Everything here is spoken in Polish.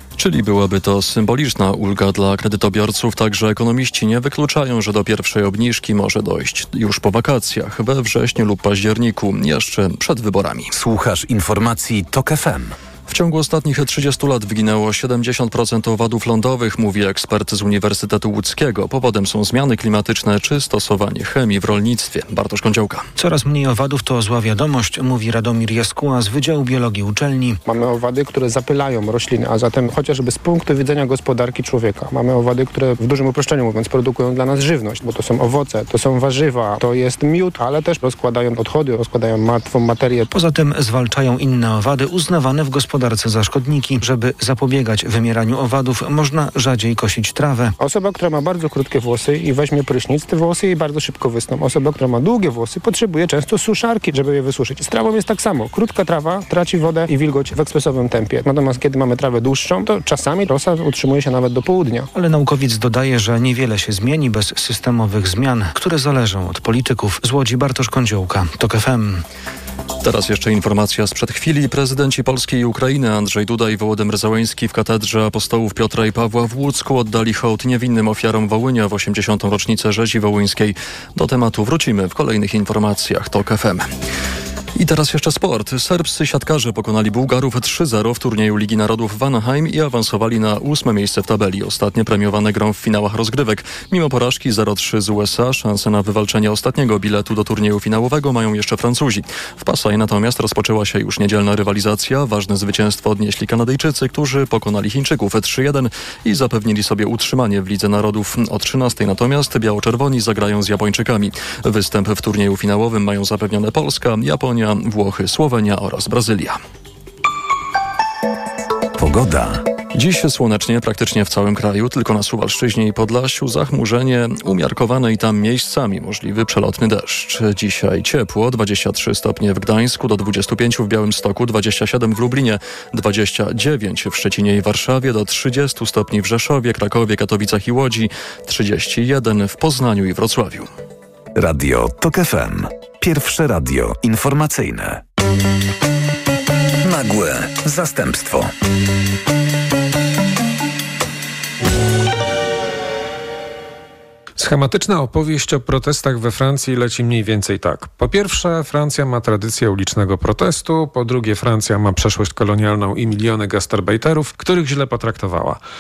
Czyli byłaby to symboliczna ulga dla kredytobiorców, także ekonomiści nie wykluczają, że do pierwszej obniżki może dojść już po wakacjach, we wrześniu lub październiku, jeszcze przed wyborami. Słuchasz informacji TOK FM. W ciągu ostatnich 30 lat wyginęło 70% owadów lądowych, mówi ekspert z Uniwersytetu Łódzkiego. Powodem są zmiany klimatyczne czy stosowanie chemii w rolnictwie. Bartosz Kądziołka. Coraz mniej owadów to zła wiadomość, mówi Radomir Jaskuła z Wydziału Biologii Uczelni. Mamy owady, które zapylają rośliny, a zatem chociażby z punktu widzenia gospodarki człowieka. Mamy owady, które w dużym uproszczeniu mówiąc produkują dla nas żywność, bo to są owoce, to są warzywa, to jest miód, ale też rozkładają odchody, rozkładają martwą materię. Poza tym zwalczają inne owady uznawane w gospodarce za szkodniki. Żeby zapobiegać wymieraniu owadów, można rzadziej kosić trawę. Osoba, która ma bardzo krótkie włosy i weźmie prysznic, te włosy jej bardzo szybko wysną. Osoba, która ma długie włosy, potrzebuje często suszarki, żeby je wysuszyć. Z trawą jest tak samo. Krótka trawa traci wodę i wilgoć w ekspresowym tempie. Natomiast kiedy mamy trawę dłuższą, to czasami rosa utrzymuje się nawet do południa. Ale naukowiec dodaje, że niewiele się zmieni bez systemowych zmian, które zależą od polityków. Z Łodzi Bartosz Kądziołka, TOK FM. Teraz jeszcze informacja sprzed chwili. Prezydenci Polski i Ukrainy Andrzej Duda i Wołodymyr Załęski w katedrze apostołów Piotra i Pawła w Łódzku oddali hołd niewinnym ofiarom Wołynia w 80. rocznicę rzezi wołyńskiej. Do tematu wrócimy w kolejnych informacjach. TOK FM. I teraz jeszcze sport. Serbscy siatkarze pokonali Bułgarów 3-0 w turnieju Ligi Narodów w Anaheim i awansowali na ósme miejsce w tabeli. Ostatnie premiowane grą w finałach rozgrywek. Mimo porażki 0-3 z USA, szanse na wywalczenie ostatniego biletu do turnieju finałowego mają jeszcze Francuzi. W Pasaj natomiast rozpoczęła się już niedzielna rywalizacja. Ważne zwycięstwo odnieśli Kanadyjczycy, którzy pokonali Chińczyków 3-1 i zapewnili sobie utrzymanie w Lidze Narodów o 13. Natomiast biało-czerwoni zagrają z Japończykami. Występ w turnieju finałowym mają zapewnione Polska, Japonia, Włochy, Słowenia oraz Brazylia. Pogoda. Dziś słonecznie praktycznie w całym kraju, tylko na Suwalszczyźnie i Podlasiu zachmurzenie umiarkowane i tam miejscami możliwy przelotny deszcz. Dzisiaj ciepło, 23 stopnie w Gdańsku, do 25 w Białymstoku, 27 w Lublinie, 29 w Szczecinie i Warszawie, do 30 stopni w Rzeszowie, Krakowie, Katowicach i Łodzi, 31 w Poznaniu i Wrocławiu. Radio TOK FM. Pierwsze radio informacyjne. Nagłe zastępstwo. Schematyczna opowieść o protestach we Francji leci mniej więcej tak. Po pierwsze, Francja ma tradycję ulicznego protestu, po drugie, Francja ma przeszłość kolonialną i miliony gastarbeiterów, których źle potraktowała.